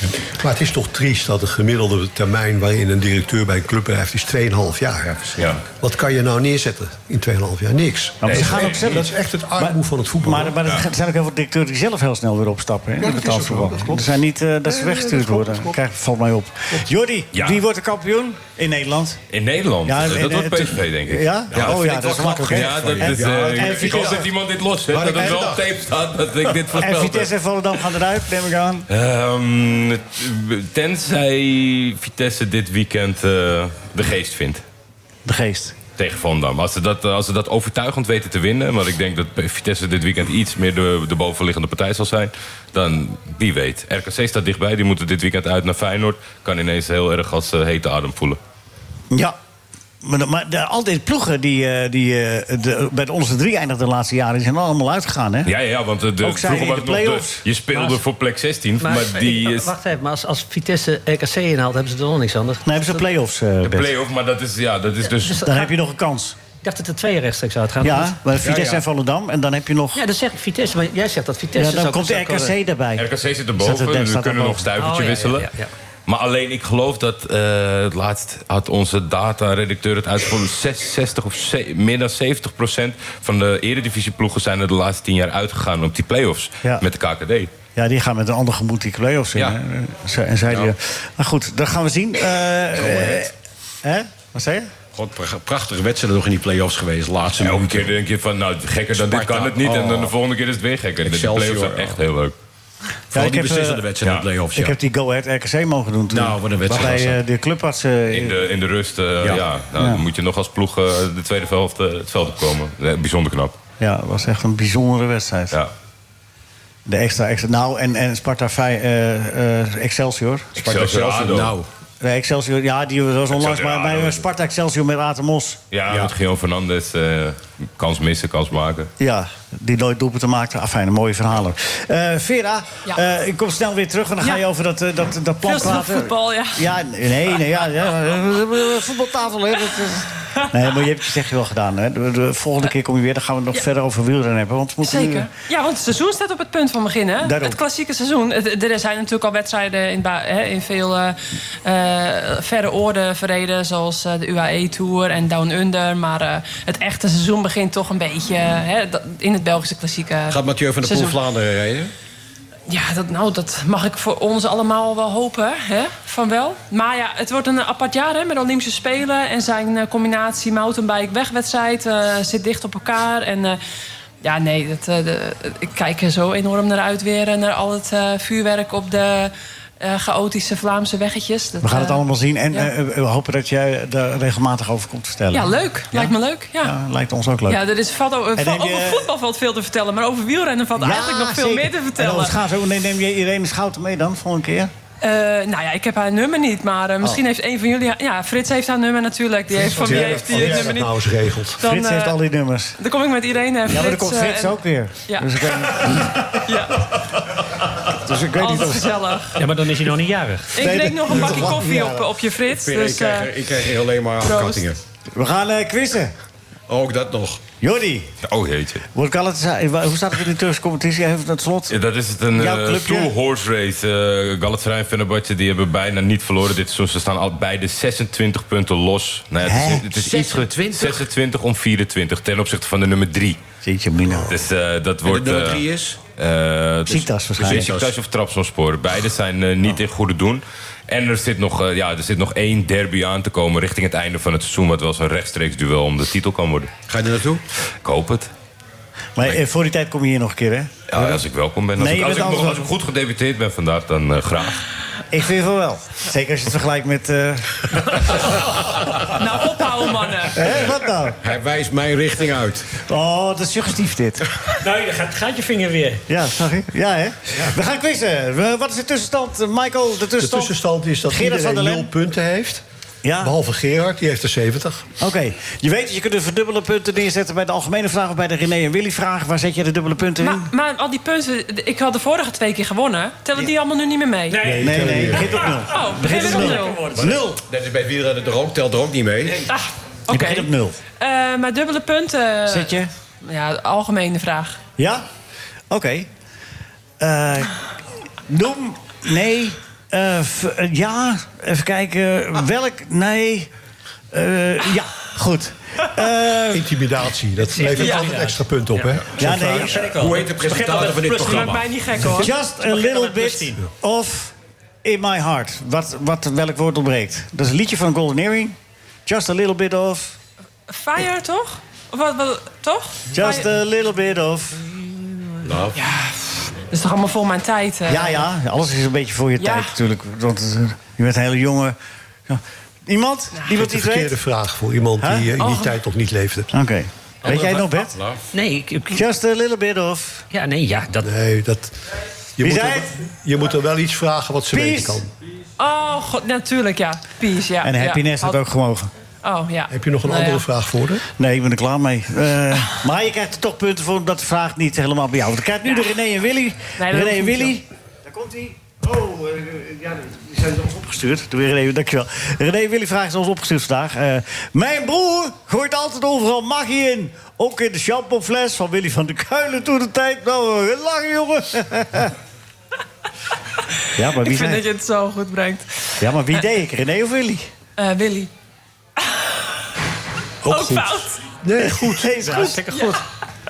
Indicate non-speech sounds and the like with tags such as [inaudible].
Maar het is toch triest dat de gemiddelde termijn... waarin een directeur bij een club blijft, is 2,5 jaar. Wat kan je nou neerzetten in 2,5 jaar? Niks. Nou, maar ze gaan ook zelf- dat is echt het armoe Maar- van het voetbal. Maar, maar er zijn ook heel veel directeuren die zelf heel snel weer opstappen. Hè, Ja, in dat het is ook zo, voetbal. dat klopt. Er zijn niet eh, dat ze Nee, nee, weggestuurd dat klopt, worden. dat klopt. Krijg, valt mij op. Jordi, Ja. wie wordt de kampioen in Nederland? In Nederland? Ja, eh, dat en- wordt en- PSV, denk ik. Ja? Oh, ja, vind ik dat wel is knap. makkelijk, hè? Ja, dat, Ja, dat, ja, eh, en ik hoop Vitesse- dat iemand dit los heeft. Maar Dat ik het wel heb op het tape staat dat ik dit En voorspeld heb. Vitesse en Volendam gaan eruit, neem ik aan. Ehm, t- tenzij Vitesse dit weekend eh, de geest vindt. De geest. Tegen Van Dam. Als ze, dat, als ze dat overtuigend weten te winnen... maar ik denk dat Vitesse dit weekend iets meer de, de bovenliggende partij zal zijn... dan wie weet. RKC staat dichtbij, die moeten dit weekend uit naar Feyenoord. Kan ineens heel erg als eh, hete adem voelen. Ja. Maar, maar de, al deze ploegen die, eh, die eh, de, bij de onze drie eindigden de laatste jaren... die zijn allemaal uitgegaan, hè? Ja, ja, ja want eh, de, Ook zij vroeger in was het de nog de- play-offs. je speelde Maar- voor plek 16, maar, Maar, die ik- is... Wacht even, maar als, als Vitesse RKC inhaalt... hebben ze er nog niks anders. Nee, hebben ze play-offs, eh, Bert. Play-off, maar dat is, ja, dat is dus... Dan heb je nog een kans. Ik dacht dat er twee rechtstreeks uitgaan. Ja, bij Vitesse en van Volendam. En dan heb je nog... Ja, dat zeg ik Vitesse. Maar jij zegt dat Vitesse... Ja, dan zou- komt de zou kunnen. RKC daarbij. RKC zit Staat erboven, er- dus we staat kunnen erboven. nog stuivertje Oh, ja, ja, wisselen. ja, ja. Maar alleen, ik geloof dat eh, het laatst had onze data-redacteur het uitgevonden... 66 of ze- meer dan 70 procent van de eredivisieploegen... zijn er de laatste tien jaar uitgegaan op die play-offs Ja. met de KKD. Ja, die gaan met een ander gemoed die play-offs in. Ja. hè. Ze- En zij die... Maar goed, dat gaan we zien. Eh, eh, hè? Wat zei je? God, pra- prachtige wedstrijden nog in die play-offs geweest. Laatste Elke minuut. keer denk je van, nou, gekker dan dit Sparta, kan het niet. En dan de oh. volgende keer is het weer gekker. De Excelsior, play-offs zijn oh. echt heel leuk. Vooral ik die heb, beslissende eh, wedstrijd in de play-offs. Ik Ja. heb die Go Ahead RKC mogen doen toen. Nou, wat een wedstrijd was Waarbij dat. eh, de clubarts... eh, In de, in de rust, eh, ja. nou, Ja. dan moet je nog als ploeg eh, de tweede helft eh, het veld opkomen. Eh, bijzonder knap. Ja, het was echt een bijzondere wedstrijd. Ja. De extra, extra. Nou, en, en Sparta Fey- eh, eh, Excelsior. Excelsior, ah, Excelsior, ADO. nou. Nee, Excelsior, ja, die was onlangs. Excelsior, Maar bij ADO. nou. eh, Sparta Excelsior met Atemos. Ja, met Geo Fernandes. eh, kans missen, kans maken. Ja, die nooit doelpunten maakte. Afijn, een mooie verhalen. Eh, Vera, eh, ik kom snel weer terug en dan ga je over dat, eh, dat, dat plan Veel te veel praten. voetbal, ja. Ja, nee, nee, ja, ja. eh, Voetbaltafel, hè. Nee, maar je hebt je zegje wel gedaan. Hè. De, de volgende keer kom je weer, dan gaan we het nog verder over wielrennen hebben. Want we moeten [laughs] nu- Zeker. Ja, want het seizoen staat op het punt van beginnen. Mm. Daarom. Het klassieke seizoen. Het- Er zijn natuurlijk al wedstrijden in, ba- hè, in veel eh, eh, verre oorden verreden. Zoals eh, de UAE-tour en Down Under. Maar eh, het echte seizoen begint toch een beetje hè, dat- in het Belgische klassieke Gaat Mathieu van der Poel seizoen. Vlaanderen rijden? Ja, dat, nou, dat mag ik voor ons allemaal wel hopen, hè? van wel. Maar ja, het wordt een apart jaar hè, met de Olympische Spelen... en zijn eh, combinatie mountainbike-wegwedstrijd eh, zit dicht op elkaar. En eh, ja, nee, dat, eh, de- ik kijk er zo enorm naar uit weer... eh, naar al het eh, vuurwerk op de eh, chaotische Vlaamse weggetjes. Dat, We gaan het eh, allemaal zien en ja. eh, we hopen dat jij daar regelmatig over komt vertellen. ja, leuk. Lijkt me leuk, ja. Ja, Lijkt ons ook leuk. Ja, er is, valt over, En eh, neem je- over voetbal valt veel te vertellen, maar over wielrennen valt eigenlijk nog veel meer te vertellen. En gaan zo, nee, neem je Irene Schouten mee dan, volgende keer? Eh, nou ja, ik heb haar nummer niet, maar eh, misschien Oh. heeft een van jullie... Ja, Frits heeft haar nummer natuurlijk. Die heeft, van wie heeft die het nummer niet? nou eens regelt. Dan, Frits heeft eh, al die nummers. Dan kom ik met Irene en Frits. Ja, maar dan komt eh, Frits en- ook weer. Ja. Dus ik weet Dus ik weet Altijd niet of- gezellig. Ja, maar dan is hij nog niet jarig. Ik drink nog een bakje koffie op, op je Frits. Ik, Dus, eh, krijg, ik krijg hier alleen maar proost. afkattingen. We gaan eh, quizzen. Ook dat nog. Jordi. Oh jeetje. Wordt Galatasaray, eh, wa- hoe staat het in de Turkse competitie? Even naar het slot. Ja, dat is het een Jouw eh, clubje? stoel horse race. Eh, Galatasaray en Fenerbahce die hebben bijna niet verloren dit seizoen. Ze staan al beide 26 punten los. Nou, ja, het is, het is iets ge- 26 om 24 ten opzichte van de nummer 3. Jeetje, Mino. Dus eh, dat wordt... nummer eh, drie is? eh, dus- Ziektas waarschijnlijk. dus Ziektas of Trabzonspor. Beide zijn eh, niet in goede doen. En er zit, nog, eh, ja, er zit nog één derby aan te komen richting het einde van het seizoen... wat wel eens een rechtstreeks duel om de titel kan worden. Ga je er naartoe? Ik hoop het. Maar eh, voor die tijd kom je hier nog een keer, hè? Ja, als ik welkom ben. Als, Nee, ik, je als, ik, bent nog, altijd als ik goed gedebuteerd ben vandaag, dan eh, graag. Ik vind van wel. Zeker als je het vergelijkt met... eh, Nou, ophouden, mannen. Hé, wat nou? Hij wijst mijn richting uit. Oh, dat is suggestief dit. [laughs] Nou, je gaat, gaat je vinger weer. Ja, zag je? Ja, hè? We gaan quizzen. We- wat is de tussenstand, eh, Michael? De De tussenstand? tussenstand is dat Gerard van der iedereen Lem. 0 punten heeft. Ja. Behalve Gerard, die heeft er 70. Oké, je weet dat je kunt de verdubbele punten neerzetten bij de algemene vraag of bij de René en Willy vraag. Waar zet je de dubbele punten Maar, in? maar al die punten, ik had de vorige twee keer gewonnen. Tellen die allemaal nu niet meer mee? Nee, nee, nee. Begint op nul. Oh, begin weer op nul. Nul. Dat is bij wielrennen er ook, telt er ook niet mee. Ah, Je oké. begint op nul. Eh, maar dubbele punten. Zet je? Ja, de algemene vraag. Ja? Oké. Eh, noem, nee, eh, v- eh, ja, even kijken. Welk, nee, eh, ja, goed. Eh, Intimidatie, dat levert Ja. altijd extra punten op, hè? ja, nee. Hoe heet de presentator van dit Maakt programma? mij niet gek hoor. Just a little bit of In My Heart. Wat, wat, welk woord ontbreekt? Dat is een liedje van Golden Earring. Just a little bit of... Fire toch? Of Wat, wat, toch? Just Fire- a little bit of... Dat is toch allemaal voor mijn tijd? hè? Ja, ja, alles is een beetje voor je Eh, Ja. tijd natuurlijk. Want eh, je bent een hele jonge... ja. Iemand? Die Dat wat is de iets weet? verkeerde vraag voor iemand die Huh? eh, in die Oh. tijd nog niet leefde. Oké. Weet jij het nog, Bert? Nee, ik, ik- Just a little bit of... ja, nee, ja, dat... Nee, dat... Je Wie moet, zei er, je moet er wel iets vragen wat ze Peace. weten kan. Oh, god, natuurlijk ja. Peace, ja. En ja. happiness had Had- ook gemogen. Oh, ja. Heb je nog een Nou andere ja. vraag voor de? Nee, ik ben er klaar mee. Eh, maar je krijgt er toch punten voor omdat de vraag niet helemaal bij jou. Want ik krijg nu de René en Willy. Nee, dat René en hoeft niet, Willy. Daar komt hij. Oh, eh, ja, die zijn ons opgestuurd. Doe weer René, dankjewel. René en Willy vragen zijn ons opgestuurd vandaag. Eh, mijn broer gooit altijd overal magie in. Ook in de shampoofles van Willy van de Kuilen toen de tijd. Nou, eh, lachen jongen. [laughs] ja, maar wie, Ik vind dat zei... je het zo goed brengt. ja, maar wie deed ik? René of Willy? Eh, Willy. Ook, fout. Nee, goed. Nee, is goed.